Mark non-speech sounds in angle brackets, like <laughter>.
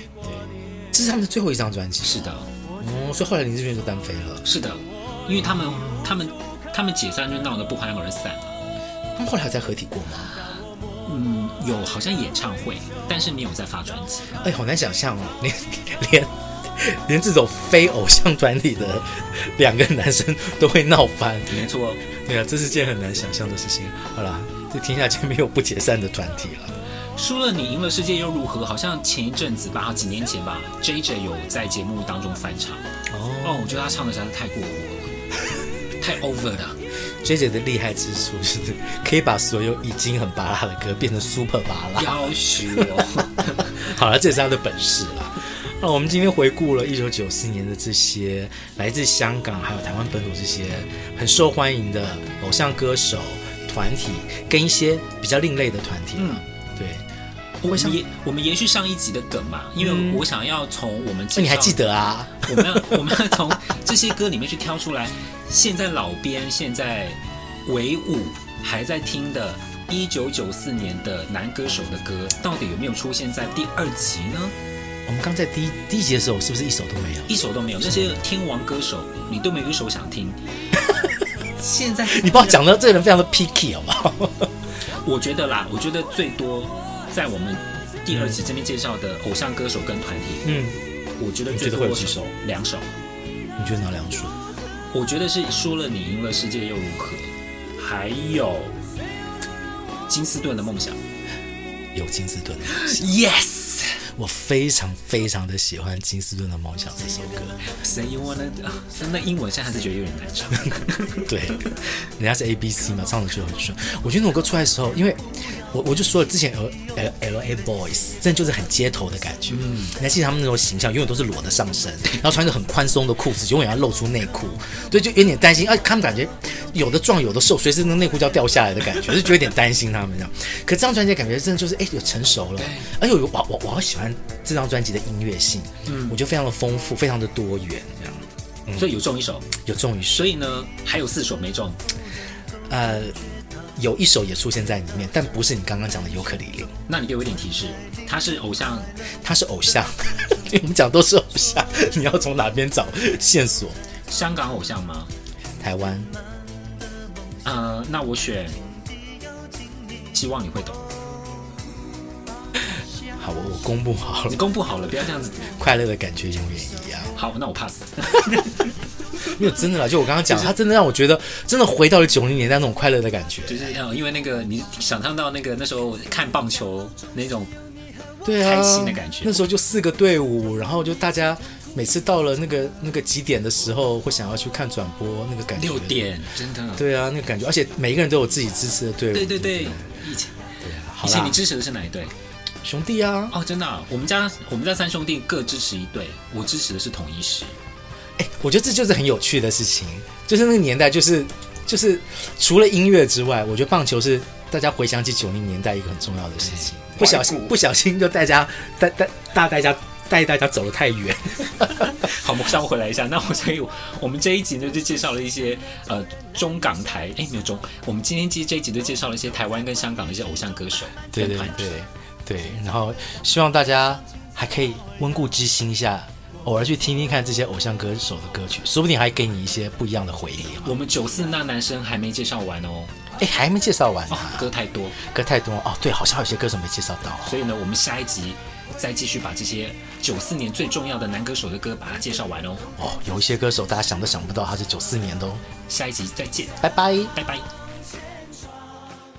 这是他们的最后一张专辑，是的，哦，所以后来林志炫就单飞了。是的，因为他们他们他们解散就闹得不欢而散了。他们后来有再合体过吗？嗯，有好像演唱会，但是没有在发专辑。哎，好难想象哦， <laughs> 连连连这种非偶像团体的两个男生都会闹翻。没错，对啊，这是件很难想象的事情。好啦，这天下间没有不解散的团体了。输了你赢了世界又如何？好像前一阵子吧，几年前吧，J J 有在节目当中翻唱。哦哦，我觉得他唱的实在是太过火了，太 over 了。 ，J J 的厉害之处就是可以把所有已经很拔辣的歌变成 super 拔辣。 <laughs> 要许我，好了，这也是他的本事啦。那我们今天回顾了一九九四年的这些来自香港还有台湾本土这些很受欢迎的偶像歌手团体，跟一些比较另类的团体。嗯，对。我我想们，延我们延续上一集的梗嘛，因为我想要从我嗯那们介绍、你还记得啊？ <laughs> 我们要我们要从这些歌里面去挑出来，现在老编现在唯舞还在听的。一九九四年的男歌手的歌，到底有没有出现在第二集呢？我们刚在第一第一集的时候，是不是一首都没有？一首都没有。那些天王歌手，你都没有一首想 <laughs> 听。现在你把我讲到这个人非常的 picky 好不好？我觉得啦，我觉得最多在我们第二期这边介绍的偶像歌手跟团体，嗯，我觉得你最觉得多会有几首？两首。你觉得哪两首？我觉得是输了你赢了世界又如何？还有金斯顿的梦想。有金斯顿的， <laughs> Yes。我非常非常的喜欢金斯顿的《梦想》这首歌。 Say you wanna，啊那英文现在还是觉得有点难 <laughs> 唱。对，人家是 A B C 嘛，唱的就很顺。我觉得那首歌出来的时候，因为我我就说了，之前 L L L A Boys 真的就是很街头的感觉。嗯，你还记得他们那种形象，永远都是裸的上身，然后穿着很宽松的裤子，永远要露出内裤，对，就有点担心。啊，他们感觉有的壮有的瘦，随时那个内裤就要掉下来的感觉，就觉得有点担心他们这样。可这张专辑感觉真的就是，哎，有成熟了，而且我我我我好喜欢这张专辑的音乐性，嗯，我觉得非常的丰富，非常的多元，这样所以有中一首，有重于所以呢还有四首没中。呃，有一首也出现在里面，但不是你刚刚讲的尤克里里，那你给我一点提示，他是偶像它是偶像。 <laughs> 因为我们讲都是偶像，你要从哪边找线索？香港偶像吗？台湾呃，那我选，希望你会懂。好，我我公布好了你，公布好了，不要这样子。快乐的感觉永远一样。好，那我 pass。没有真的啦，就我刚刚讲，它真的让我觉得真的回到了九零年代那种快乐的感觉。 <laughs> 就是呃，因为那个你想象到那个那时候看棒球那种，对啊，开心的感觉那时候就四个队伍，然后就大家每次到了那个那个几点的时候，会想要去看转播，那个感觉。六。点，真的。对啊，那个感觉，而且每一个人都有自己支持的队伍。对对对，以前好以啦前你支持的是哪一队？兄弟啊，哦，真的啊、我们家我们家三兄弟各支持一队，我支持的是统一狮。哎我觉得这就是很有趣的事情，就是那个年代，就是就是除了音乐之外，我觉得棒球是大家回想起九零年代一个很重要的事情。不小心不小心就带家带带大带家带大家走了太远。 <laughs> 好，我们稍微回来一下。那我所以我，我们这一集呢就介绍了一些呃中港台，哎没有中，我们今天这这一集就介绍了一些台湾跟香港的一些偶像歌手对对跟团体。对对，然后希望大家还可以温故知新一下，偶尔去听听看这些偶像歌手的歌曲，说不定还给你一些不一样的回忆。我们九四那男生还没介绍完哦，哎，还没介绍完呢、啊哦歌太多，歌太多哦，对，好像有些歌手没介绍到、哦。所以呢，我们下一集再继续把这些九四年最重要的男歌手的歌把它介绍完哦。哦，有一些歌手大家想都想不到他是九四年的哦。下一集再见，拜拜。拜拜。